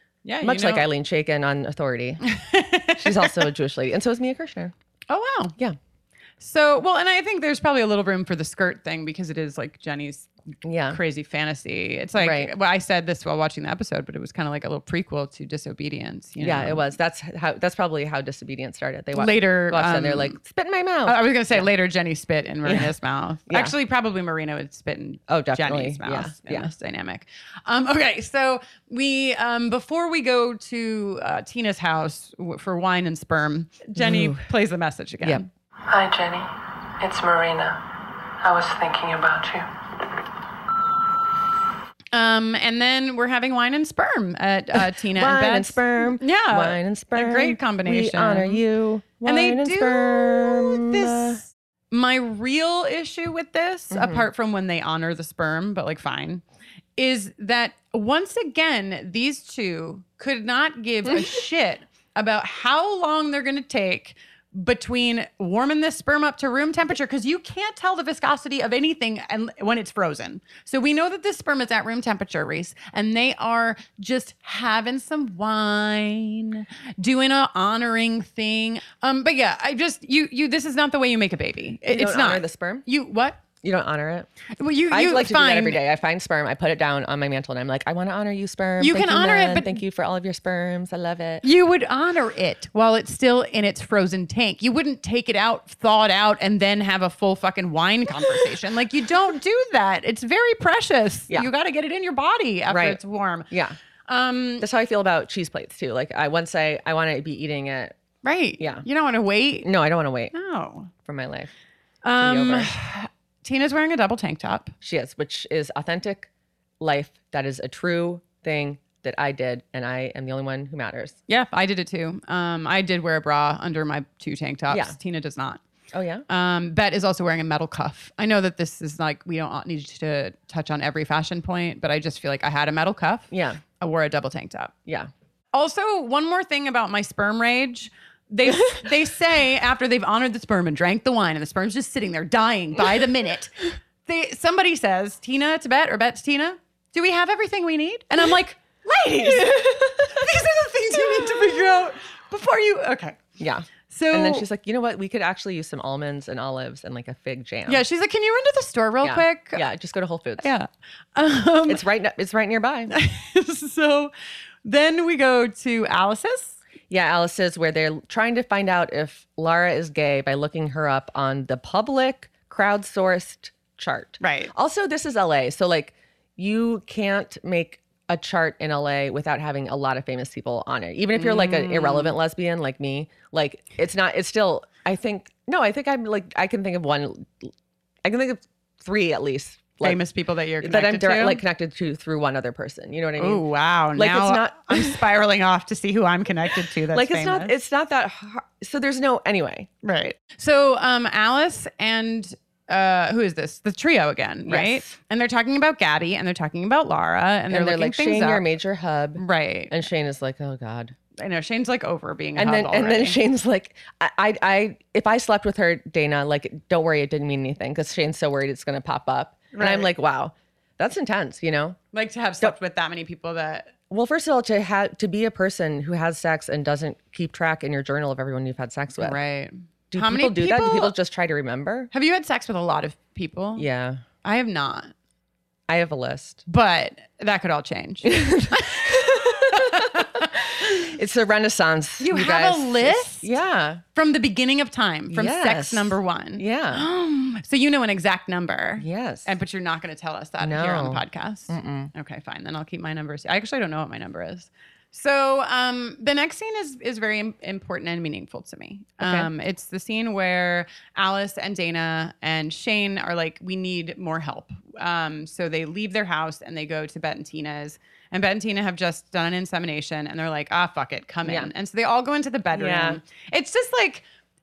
Yeah. much like I. Eileen Shaken on authority. She's also a Jewish lady, and so is Mia Kirshner. Oh wow. Yeah. So well, and I think there's probably a little room for the skirt thing because it is like Jenny's Yeah, crazy fantasy. It's like Right. well, I said this while watching the episode, but it was kind of like a little prequel to Disobedience. You yeah, know? it was. That's how. That's probably how disobedience started. They wa- later. watched that and they're um, like, spit in my mouth. I I was gonna say later. Jenny spit in Marina's mouth. Oh. Yeah. Actually, probably Marina would spit in oh, definitely. Jenny's mouth in yeah, yeah. this dynamic. Um, okay, so we um, before we go to uh, Tina's house w- for wine and sperm, Jenny plays the message again. Yeah. Hi, Jenny. It's Marina. I was thinking about you. Um, and then we're having wine and sperm at uh, Tina Wine and and, Beth's. sperm. Yeah, Wine and sperm. great combination. We honor you. And Wine they and do sperm. This my real issue with this, Mhm. apart from when they honor the sperm, but like fine, is that once again these two could not give a shit about how long they're going to take between warming this sperm up to room temperature because you can't tell the viscosity of anything and when it's frozen. So we know that this sperm is at room temperature, Reese, and they are just having some wine, doing a honoring thing. Um, but yeah, I just you you this is not the way you make a baby. It- You it's don't not honor the sperm. you what? You don't honor it. Well, you I you like to do find, that every day. I find sperm, I put it down on my mantle, and I'm like, I want to honor you, sperm. You Thank can honor it, men. but- thank you for all of your sperms. I love it. You would honor it while it's still in its frozen tank. You wouldn't take it out, thaw it out, and then have a full fucking wine conversation. like you don't do that. It's very precious. Yeah. You got to get it in your body after Right. it's warm. Yeah, Um, that's how I feel about cheese plates too. Like, I once I I want to be eating it. right. Yeah. You don't want to wait. No, I don't want to wait No. for my life. Um, over. Tina's wearing a double tank top. She is, which is authentic life. That is a true thing that I did, and I am the only one who matters. Yeah, I did it too. Um, I did wear a bra under my two tank tops. Yeah. Tina does not. Oh yeah, Um, Bet is also wearing a metal cuff. I know that this is like we don't need to touch on every fashion point, but I just feel like I had a metal cuff. yeah, I wore a double tank top. yeah. Also, one more thing about my sperm rage. They they say after they've honored the sperm and drank the wine, and the sperm's just sitting there dying by the minute. They somebody says Tina to Bet or Bet to Tina, do we have everything we need? And I'm like, ladies, these are the things you need to figure out before you. Okay, Yeah. so And then she's like, you know what? We could actually use some almonds and olives and like a fig jam. yeah, she's like, can you run to the store real "Oh." Yeah. quick? Yeah. Just go to Whole Foods. Yeah. Um, It's right. ne- It's right nearby. so then we go to Alice's. Yeah, Alice's, where they're trying to find out if Lara is gay by looking her up on the public crowdsourced chart. Right. Also, this is LA. So, like, you can't make a chart in LA without having a lot of famous people on it. Even if you're like an Mm. irrelevant lesbian like me, like it's not, it's still, I think, no, I think I'm like, I can think of one, I can think of three at least. Like, Famous people that you're connected that I'm direct, to. like connected to through one other person. You know what I mean? oh wow! like, now it's not- I'm spiraling off to see who I'm connected to. That's like it's not, famous. it's not that hard. So there's no, anyway, Right. So um Alice and uh who is this? The trio again, right? Yes. And they're talking about Gaddy and they're talking about Lara and they're, and they're looking like Mm. things Shane, your up. major hub, Right. and Shane is like, oh god. I know Shane's like over being a And hub then and already. then Shane's like, I, I I if I slept with her, Dana, like don't worry, it didn't mean anything because Shane's so worried it's gonna pop up. And I'm Right. like, wow, that's intense, you know. like to have slept with that many people that Well, first of all, to have to be a person who has sex and doesn't keep track in your journal of everyone you've had sex with. right. Do How many people Oh. do that? Do people- people just try to remember? Have you had sex with a lot of people? Yeah, I have not. I have a list. But that could all change. It's the Renaissance. You have a list? It's- yeah, from the beginning of time, from sex Yes. number 1. yeah, so you know an exact number. yes. And but you're not going to tell us that here on the No. podcast. Mm-mm. Okay, fine. Then I'll keep my numbers. I actually don't know what my number is. So um, the next scene is is very im- important and meaningful to me. Okay. Um, it's the scene where Alice and Dana and Shane are like, "We need more help." Um, so they leave their house and they go to Bet and Tina's. And Bet and Tina have just done an insemination, and they're like, "Ah, fuck it, come Yeah. in." And so they all go into the bedroom. Yeah. It's just like